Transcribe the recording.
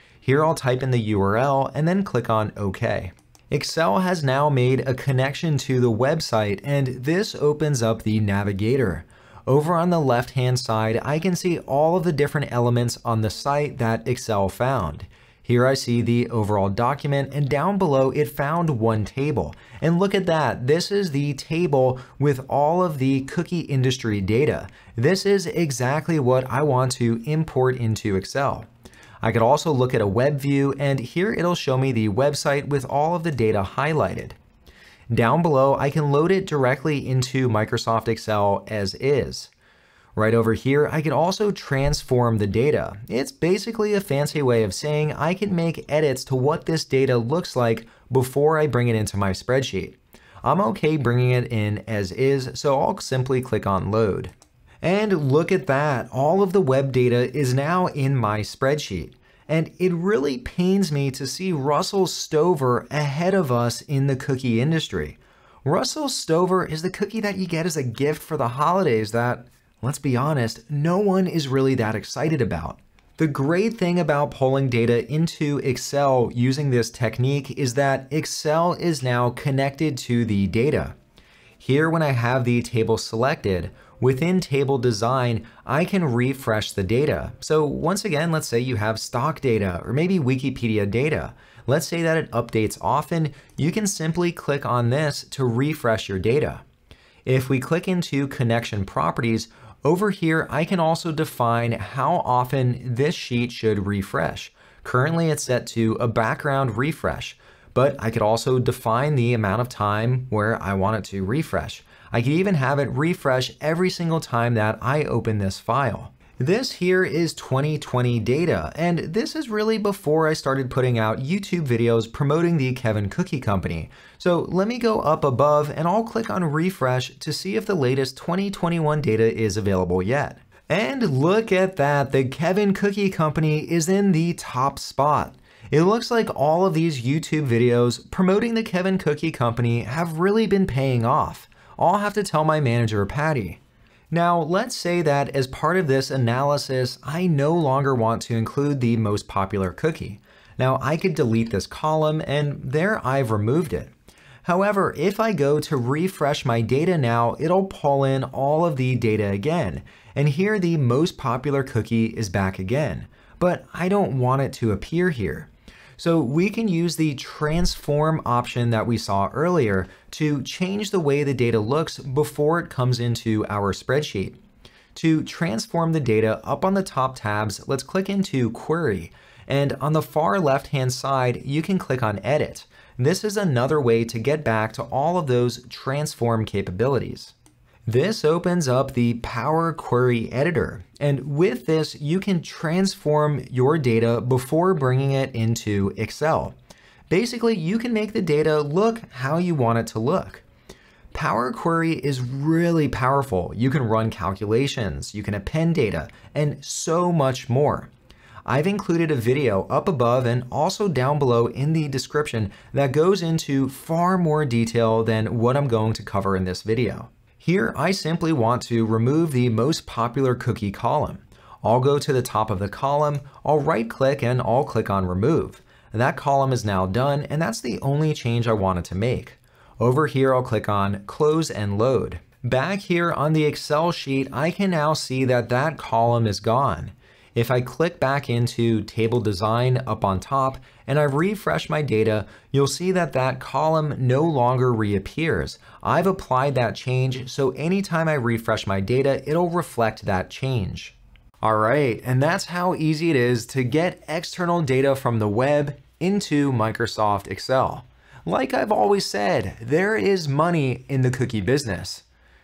Here I'll type in the URL and then click on OK. Excel has now made a connection to the website and this opens up the navigator. Over on the left hand side, I can see all of the different elements on the site that Excel found. Here I see the overall document and down below it found one table. And look at that, this is the table with all of the cookie industry data. This is exactly what I want to import into Excel. I could also look at a web view and here it'll show me the website with all of the data highlighted. Down below, I can load it directly into Microsoft Excel as is. Right over here, I can also transform the data. It's basically a fancy way of saying I can make edits to what this data looks like before I bring it into my spreadsheet. I'm okay bringing it in as is, so I'll simply click on load. And look at that, all of the web data is now in my spreadsheet. And it really pains me to see Russell Stover ahead of us in the cookie industry. Russell Stover is the cookie that you get as a gift for the holidays that let's be honest, no one is really that excited about. The great thing about pulling data into Excel using this technique is that Excel is now connected to the data. Here when I have the table selected, within table design, I can refresh the data. So once again, let's say you have stock data or maybe Wikipedia data. Let's say that it updates often, you can simply click on this to refresh your data. If we click into connection properties, over here, I can also define how often this sheet should refresh. Currently, it's set to a background refresh, but I could also define the amount of time where I want it to refresh. I could even have it refresh every single time that I open this file. This here is 2020 data, and this is really before I started putting out YouTube videos promoting the Kevin Cookie Company. So let me go up above and I'll click on refresh to see if the latest 2021 data is available yet. And look at that, the Kevin Cookie Company is in the top spot. It looks like all of these YouTube videos promoting the Kevin Cookie Company have really been paying off. I'll have to tell my manager, Patty. Now, let's say that as part of this analysis, I no longer want to include the most popular cookie. Now, I could delete this column and there I've removed it. However, if I go to refresh my data now, it'll pull in all of the data again. And here the most popular cookie is back again. But I don't want it to appear here. So we can use the transform option that we saw earlier to change the way the data looks before it comes into our spreadsheet. To transform the data up on the top tabs, let's click into Query. And on the far left hand side, you can click on Edit. This is another way to get back to all of those transform capabilities. This opens up the Power Query Editor, and with this, you can transform your data before bringing it into Excel. Basically, you can make the data look how you want it to look. Power Query is really powerful. You can run calculations, you can append data, and so much more. I've included a video up above and also down below in the description that goes into far more detail than what I'm going to cover in this video. Here, I simply want to remove the most popular cookie column. I'll go to the top of the column, I'll right click and I'll click on remove. That column is now done and that's the only change I wanted to make. Over here, I'll click on close and load. Back here on the Excel sheet, I can now see that that column is gone. If I click back into table design up on top and I refresh my data, you'll see that that column no longer reappears. I've applied that change, so anytime I refresh my data, it'll reflect that change. All right, and that's how easy it is to get external data from the web into Microsoft Excel. Like I've always said, there is money in the cookie business.